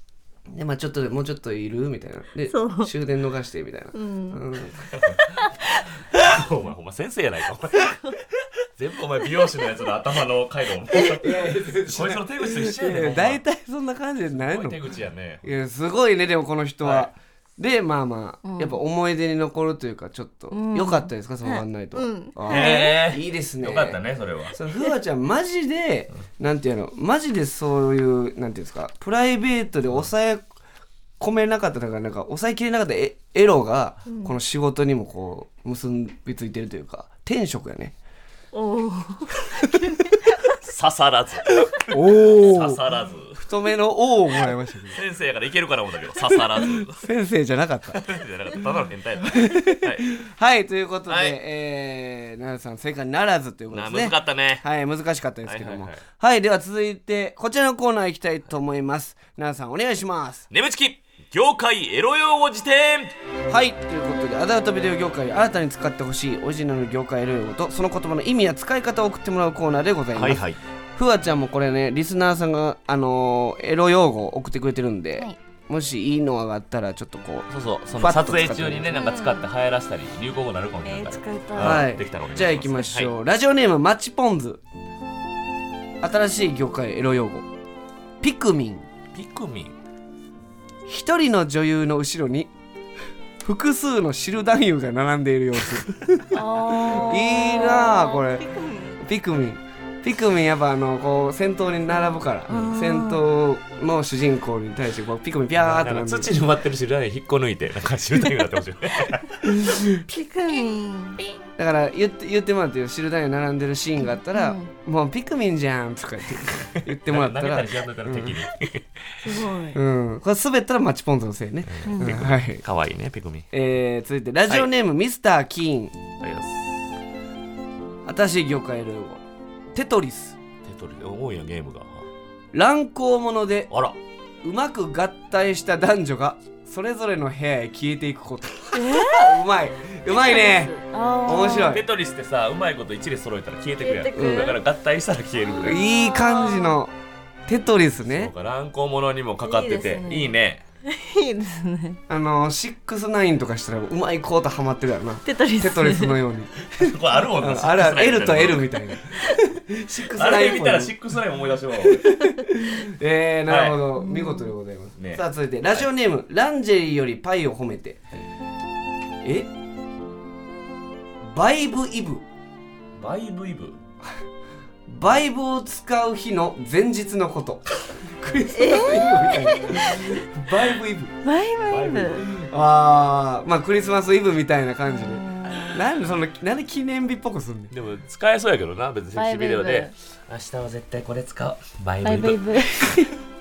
でまあちょっともうちょっといるみたいなでそう終電逃してみ たいな、うんお前ほんま先生やないかお前全部お前美容師のやつの頭の回路こいつの手口と一緒やねんほんま大体そんな感じじゃないすごいの手口やねいやすごいねでもこの人は、はでまあまあ、やっぱ思い出に残るというかちょっと、良かったですかそのワンナイト、あーへーいいですねよかったねそれはそのふわちゃんマジでなんていうのマジでそういうなんていうんですかプライベートで抑え込めなかったなんかなんか抑えきれなかったエエロがこの仕事にもこう結びついてるというか天職やねお刺さら ずお刺さらず太めの「お」をもらいましたけど先生やからいけるかな思ったけど刺さらず 先生じゃなかったじゃなかったただの変態や ったはいはいということで、はいえー奈良さん正解ならずということでなすね難かったねはい難しかったですけどもはいはいははいいでは続いてこちらのコーナー行きたいと思います奈良さんお願いします眠ちき業界エロ用語辞典はいということでアダルトビデオ業界で新たに使ってほしいオリジナルの業界ルールとその言葉の意味や使い方を送ってもらうコーナーでございます、いふわちゃんもこれねリスナーさんがあのーエロ用語を送ってくれてるんで、はいもしいいのがあったらちょっとこそうそうそふわのっと使撮って影中にねなんか使って流行らせたり流行語になるかもしれえないかー、ら使いたういあーはいできたらお願いしますじゃあ行きましょう、ラジオネームマッチポンズ新しい業界エロ用語ピクミンピクミン一人の女優の後ろに複数の知る男優が並ん でいる様子 あーいいなあこれピクミピクミンンピクミンやっぱあのこう戦闘に並ぶから戦闘の主人公に対してこうピクミンピャーってななんんかで土に埋まってるし裏に引っこ抜いてなんか知るタイムになってほしいねピクミンだから言って言ってもらってよ知るだに並んでるシーンがあったら「もうピクミンじゃん」とか言って言ってもらっ投たげたらりしやんといたら 敵にすごいうんこれ滑ったらマッチポンズのせいね、うんはい可愛いねピクミンえー、続いてラジオネーム、ミスター・キーンありがとうございます新しい業界ルール語テトリス手取りで重いなゲームが乱高者であらうまく合体した男女がそれぞれの部屋へ消えていくこと、うまいうまいね面白テいトリスってさうまいこと一列揃えたら消えてくやん消えてくだから合体したら消えるぐらいいい感じのテトリスそうねか乱高者にもかかってていいねいいですねあの69とかしたらうまいコートはまってるやろなテトリステトリスのように これあるもんなあれは L と L みみたいな たいなあれ見たらシ69ックスナイン思い出しますえー、なるほど、見事でございます、ねさあ続いてラジオネーム、ランジェリーよりパイを褒めて、えバイブイブバイブイブバイブを使う日の前日のこと クリスマスイブみたいな、バイブイブバイバイバイブああまあクリスマスイブみたいな感じでなんでそのなんで記念日っぽくすんねんでも使えそうやけどな別にセクシービデオバイブでイ明日は絶対これ使うババイイバブイイブブ